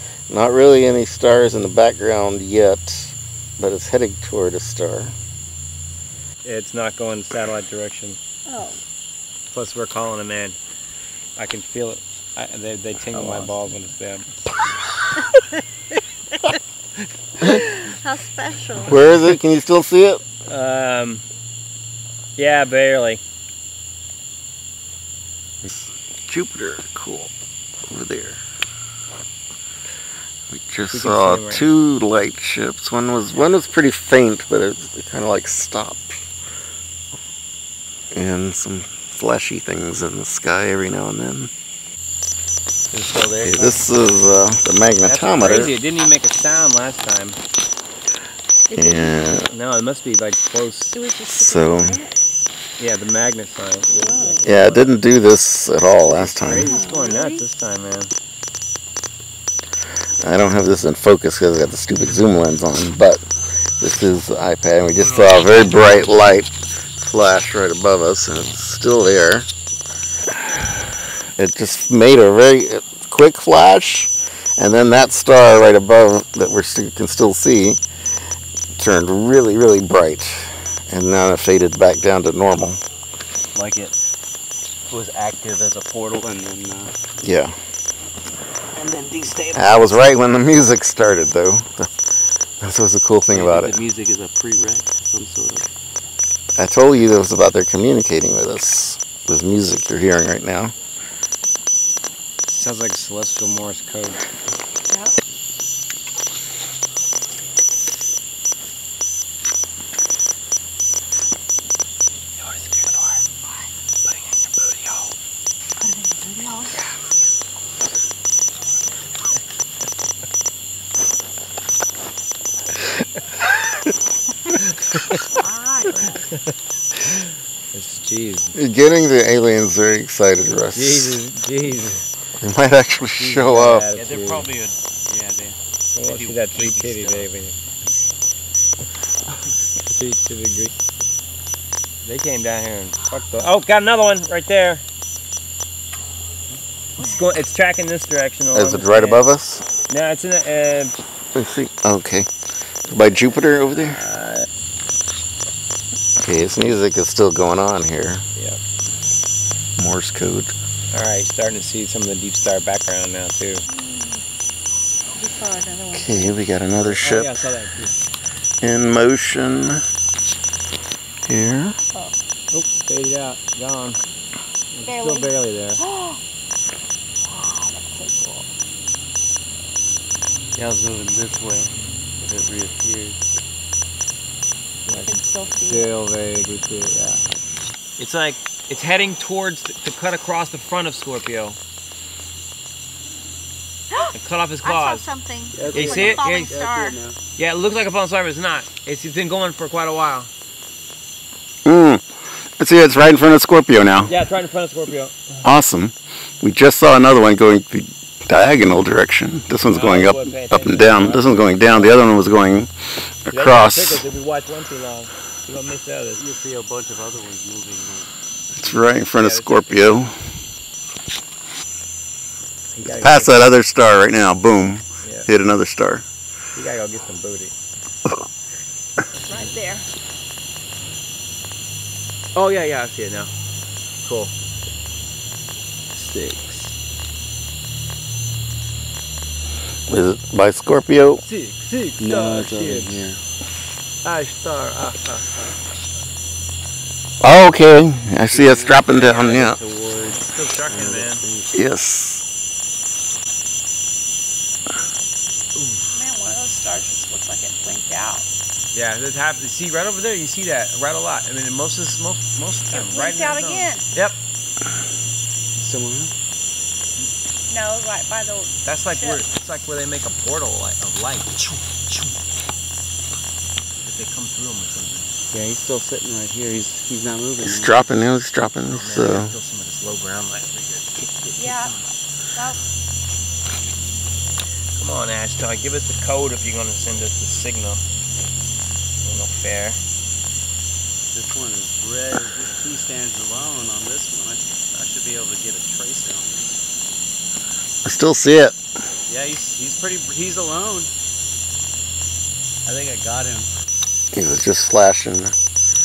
not really any stars in the background yet, but it's heading toward a star. It's not going satellite direction. Oh. Plus, we're calling them in. I can feel it. I, they, they tingle Oh, my balls when it's them. How special. Where is it? Can you still see it? Um, yeah, barely. Jupiter. Cool. Over there. We just We saw right- two light ships. One was one was pretty faint, but it, it kind of like stopped. And some flashy things in the sky every now and then. Still there. Okay, this is uh, the That's magnetometer. crazy. It didn't even make a sound last time. Yeah. No, it must be like close. Do we just So- stick it in it? Yeah, the magnet sign. Yeah, it didn't do this at all last time. It's going nuts this time, man. I don't have this in focus because I got the stupid zoom lens on, but this is the iPad, and we just saw a very bright light flash right above us, and it's still there. It just made a very quick flash, and then that star right above that we st- can still see turned really, really bright, and now it faded back down to normal. Like it was active as a portal and then. Uh, Yeah. and then destabilized. I was right when the music started, though. That's what's the cool thing about it. The music is a prereq, some sort of. I told you that was about they're communicating with us. with music you're hearing right now. Sounds like celestial Morse code. It's cheese. You're getting the aliens very excited, Russ. Jesus, Jesus. They might actually show up. Yeah, they're probably a. Yeah, they. I want to do see that three geeky titty stuff. alien. Three titty Greek. They came down here and fucked the. Oh, got another one right there. It's going. It's tracking this direction. Is it right above us? No, it's in the. Uh, Let's see. Okay. By Jupiter over there? Okay, this music is still going on here. Yeah. Morse code. all right, starting to see some of the deep star background now too. we saw another one. Okay, we got another Oh, ship yeah, I saw that too. in motion here. Oh, faded out, gone. It's Barely. Still barely there. wow, that's so cool. Yeah, I was moving this way, but it reappears. I still see it. Still vaguely too, yeah. It's like it's heading towards to cut across the front of Scorpio. and cut off his I saw something. Yeah, you like see a it? falling Yeah, star. Yeah, it looks like a fallen star, but it's not. It's, it's been going for quite a while. Hmm. Let's see, it's right in front of Scorpio now. Yeah, it's right in front of Scorpio. Awesome. We just saw another one going the diagonal direction. This one's Oh, going up, up and down. This one's going down. The other one was going across. If we watch one too long, we gonna miss out. You'll see a bunch of other ones moving. It's right in front of Scorpio. You gotta, Past that other star right now. Boom. Yeah. Hit another star. you gotta go get some booty. Right there. Oh yeah, yeah, I see it now. Cool. Six. Is it by Scorpio? Six, six. No, oh, it's over here. Ah, star. Ah, ah. Oh, okay. I see it's dropping down. Yeah. Towards. Still trucking, man. Yes. Man, one of those stars just looks like it blinked out. Yeah, this happens. See, right over there, you see that right a lot. I mean, most of this, most most of the It time, right blinked in out again. Yep. No, right by the. That's like Shit. where it's like where they make a portal of light. If they come through them or something. Yeah, he's still sitting right here. He's he's not moving. He's man. dropping. now, It's dropping. Oh, It's, man, I feel some of this low ground light. over here. Yeah. Well, Come on, Ashtar, give us the code if you're gonna send us the signal. Ain't no fair. This one is red. This key stands alone on this one. I should, I should be able to get a tracer on this. I still see it. Yeah, he's he's pretty. He's alone. I think I got him. He was just flashing